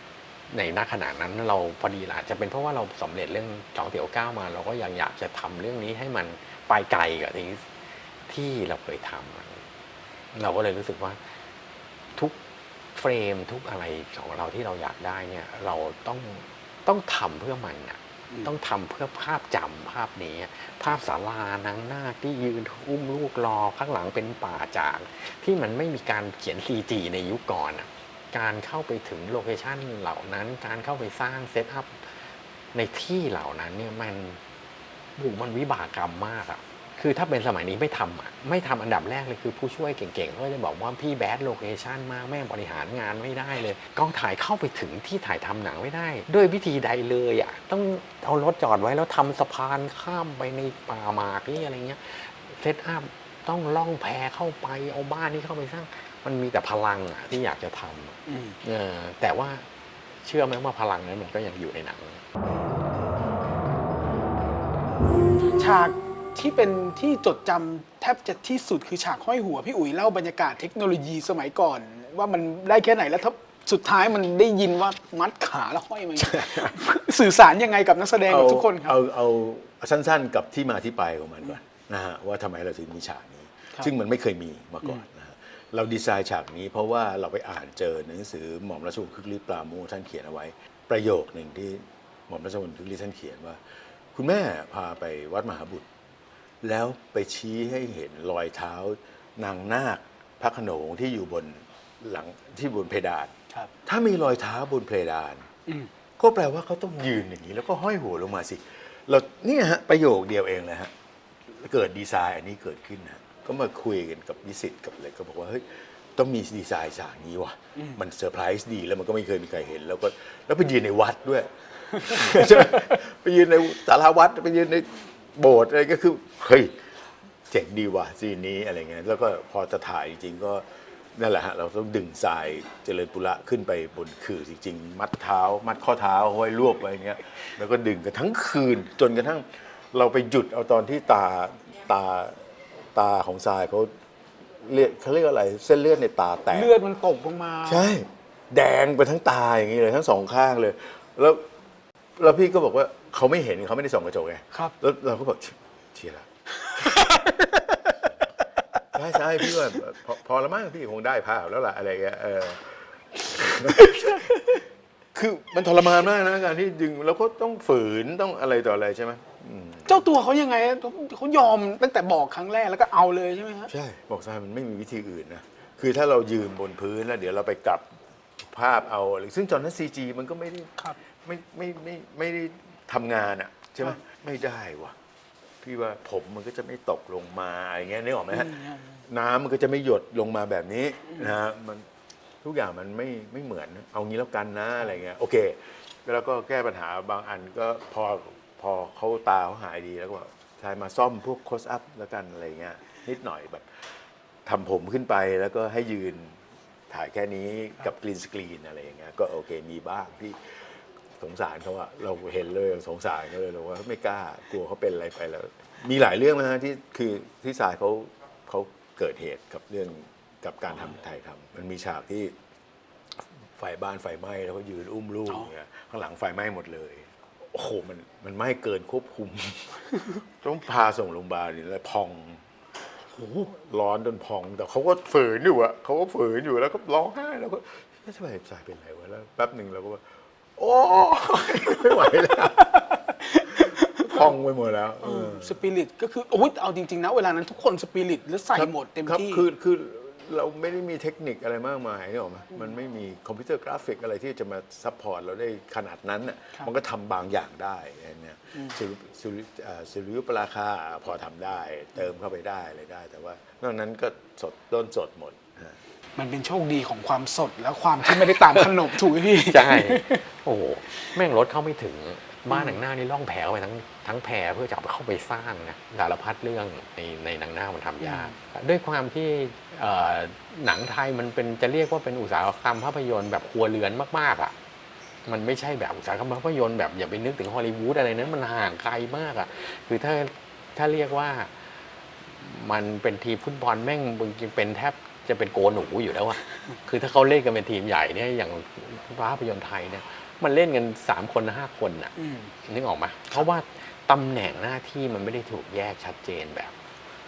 ในณขณะนั้นเราพอดีอาจจะเป็นเพราะว่าเราสำเร็จเรื่อง2 4 9มา เราก็ยังอยากจะทำเรื่องนี้ให้มันไปไกลกว่าที่ ที่เราเคยทำอะเราก็เลยรู้สึกว่าทุกเฟรมทุกอะไรของเราที่เราอยากได้เนี่ย เราต้องต้องทำเพื่อมันอะอืมต้องทำเพื่อภาพจำภาพนี้ ภาพศาลานางนาคที่ยืนอุ้มลูกรอข้างหลังเป็นป่าจากที่มันไม่มีการเขียน CG ในยุคก่อนอะการเข้าไปถึงโลเคชันเหล่านั้น การเข้าไปสร้างเซตอัพในที่เหล่านั้นเนี่ยมันบุมันวิบากกรรมมากอะ คือถ้าเป็นสมัยนี้ไม่ทำอะไม่ทำอันดับแรกเลยคือผู้ช่วยเก่งๆก็จะบอกว่าพี่แบดโลเคชันมากแม่งบริหารงานไม่ได้เลยกองถ่ายเข้าไปถึงที่ถ่ายทำหนังไม่ได้ ด้วยวิธีใดเลยอะต้องเอารถจอดไว้แล้วทำสะพานข้ามไปในป่าหมากนี่อะไรเงี้ยเซตอัพต้องล่องแพเข้าไปเอาบ้านนี้เข้าไปสร้าง มันมีแต่พลังอะที่อยากจะทำอะอืมเออแต่ว่าเชื่อไหมว่าพลังนั้นมันก็ยังอยู่ในหนังฉาก ที่เป็นที่จดจำแทบจะที่สุดคือฉากห้อยหัวพี่อุ๋ยเล่าบรรยากาศเทคโนโลยีสมัยก่อน ว่ามันได้แค่ไหนแล้วถ้าสุดท้ายมันได้ยินว่ามัดขาแล้วห้อยมาสื่อสารยังไงกับนักแสดงกับทุกคนครับเอาเอาเอาสั้นๆกับที่มาที่ไปของมันก่อนนะฮะว่าทำไมเราถึงมีฉากนี้ครับซึ่งมันไม่เคยมีมาก่อนนะฮะเราดีไซน์ฉากนี้เพราะว่าเราไปอ่านเจอหนังสือหม่อมราชวงศ์คึกฤทธิ์ปราโมชท่านเขียนเอาไว้ ประโยคหนึ่งที่หม่อมราชวงศ์คึกฤทธิ์ท่านเขียนว่า คุณแม่พาไปวัดมหาบุตร แล้วไปชี้ให้เห็นรอยเท้านางนาคพระโขนงที่อยู่บนหลังที่บนเพดาน ครับ ถ้ามีรอยเท้าบนเพดาน อืมก็แปลว่าเขาต้องยืนอย่างนี้ แล้วก็ห้อยหัวลงมาสิ เราเนี่ยฮะประโยคเดียวเองเลยฮะ เกิดดีไซน์อันนี้เกิดขึ้นนะก็มาคุยกันกับนิสิตกับอะไรก็บอกว่าเฮ้ยต้องมีดีไซน์ฉากนี้ว่ะ มันเซอร์ไพรส์ดีแล้วมันก็ไม่เคยมีใครเห็น แล้วก็แล้วไปยืนในวัดด้วย ใช่ไหมไปยืนในสาราวัดไปยืนใน โบสถ์อะไรก็คือเฮ้ยเจ๋งดีว่ะซีนนี้อะไรเงี้ยแล้วก็พอจะถ่ายจริงๆก็นั่นแหละฮะเราต้องดึงทรายเจริญปุระขึ้นไปบนคือจริง ๆ มัดเท้า มัดข้อเท้าเอาไว้รวบไว้อย่างเงี้ยแล้วก็ดึงกันทั้งคืน จนกระทั่งเราไปหยุดเอาตอนที่ตาตาตาของทรายเขาเรียกเขาเรียกอะไรเส้นเลือดในตาแตก เลือดมันตกลงมา ใช่ แดงไปทั้งตาอย่างนี้เลยทั้งสองข้างเลย แล้วแล้วพี่ก็บอกว่า เขาไม่เห็นเขาไม่ได้ส่องกระจกไงครับ แล้วเราก็บอกเชียร์ละ ใช่ใช่พี่ว่าพอพอละมั้งพี่คงได้ภาพแล้วล่ะอะไรเงี้ยเออ คือมันทรมานมากนะการที่ดึงแล้วก็ต้องฝืนต้องอะไรต่ออะไรใช่ไหมอืม เจ้าตัวเขายังไงเขายอมตั้งแต่บอกครั้งแรกแล้วก็เอาเลยใช่ไหมฮะ ใช่บอกทรายมันไม่มีวิธีอื่นนะ คือถ้าเรายืนบนพื้นแล้วเดี๋ยวเราไปกลับภาพเอาอะไรซึ่งตอนนั้นซีจีมันก็ไม่ได้ครับ ไม่ไม่ไม่ไม่ได้ ทำงานอะใช่ไหมครับไม่ได้วะพี่ว่าผมมันก็จะไม่ตกลงมาอะไรเงี้ยนึกออกไหมฮะอืมน้ำมันก็จะไม่หยดลงมาแบบนี้นะฮะมันทุกอย่างมันไม่ไม่เหมือนเอางี้แล้วกันนะอะไรเงี้ยโอเค แล้วก็แก้ปัญหาบางอันก็พอพอเขาตาเขาหายดีแล้วก็บอกชายมาซ่อมพวกโคสอัพแล้วกันอะไรเงี้ยนิดหน่อยแบบทำผมขึ้นไปแล้วก็ให้ยืนถ่ายแค่นี้กับกรีนสกรีนอะไรอย่างเงี้ยก็โอเคมีบ้างที่ สงสารเขาอะเราเห็นเลยสงสารเขาเลยเราว่าไม่กล้ากลัวเขาเป็นอะไรไปแล้ว มีหลายเรื่องนะฮะที่คือที่สายเขาเขาเกิดเหตุกับเรื่องกับการทำถ่ายทำมันมีฉากที่ไฟบ้านไฟไหม้แล้วก็ยืนอุ้มลูกอย่างเงี้ยข้างหลังไฟไหม้หมดเลย โอ้โหมันมันไหม้เกินควบคุม ต้องพาส่งโรงพยาบาลแล้วพองร้อนจนพองแต่เขาก็ฝืนอยู่อะเขาก็ฝืนอยู่แล้วก็ร้องไห้แล้วก็เอ๊ะทำไมสายเป็นไรวะแล้วแป๊บหนึ่งเราก็ว่า โอ้ยไม่ไหวแล้วพองไปหมดแล้วเออสปิริตก็คือโอ้ยเอาจริงๆนะ เวลานั้นทุกคนสปิริตแล้วใส่ครับหมดเต็มครับที่ คือคือเราไม่ได้มีเทคนิคอะไรมากมายนี่หรอกไหมมันไม่มีคอมพิวเตอร์กราฟิกอะไรที่จะมาซัพพอร์ตเราได้ขนาดนั้นน่ะครับ มันก็ทำบางอย่างได้อันเนี้ยสุริสุริเอ่อสุริยุปราคาพอทำได้ เติมเข้าไปได้อะไรได้ แต่ว่านอกนั้นก็สดต้นสดหมดฮะ มันเป็นโชคดีของความสดและความที่ไม่ได้ตามขนบถูกไหมพี่ ใช่โอ้โหแม่งรถเข้าไม่ถึงบ้านหนังหน้านี่ล่องแผเข้าไปทั้งทั้งแพรเพื่อจะเอาเข้าไปสร้างนะสารพัดเรื่องในในหนังหน้ามันทำยากด้วยความที่เอ่อหนังไทยมันเป็นจะเรียกว่าเป็นอุตสาหกรรมภาพยนตร์แบบครัวเรือนมากๆอะมันไม่ใช่แบบอุตสาหกรรมภาพยนตร์แบบอย่าไปนึกถึงฮอลลีวูดอะไรนั้นมันห่างไกลมากอะคือถ้าถ้าเรียกว่ามันเป็นทีมฟุตบอลแม่งบางทีเป็นแทบ จะเป็นโกหนูอยู่แล้วอะคือถ้าเขาเล่นกันเป็นทีมใหญ่เนี่ยอย่างภาพยนตร์ไทยเนี่ย มันเล่นกันสามคนห้าคนน่ะอืมนึกออกไหมเพราะว่าตำแหน่งหน้าที่มันไม่ได้ถูกแยกชัดเจนแบบ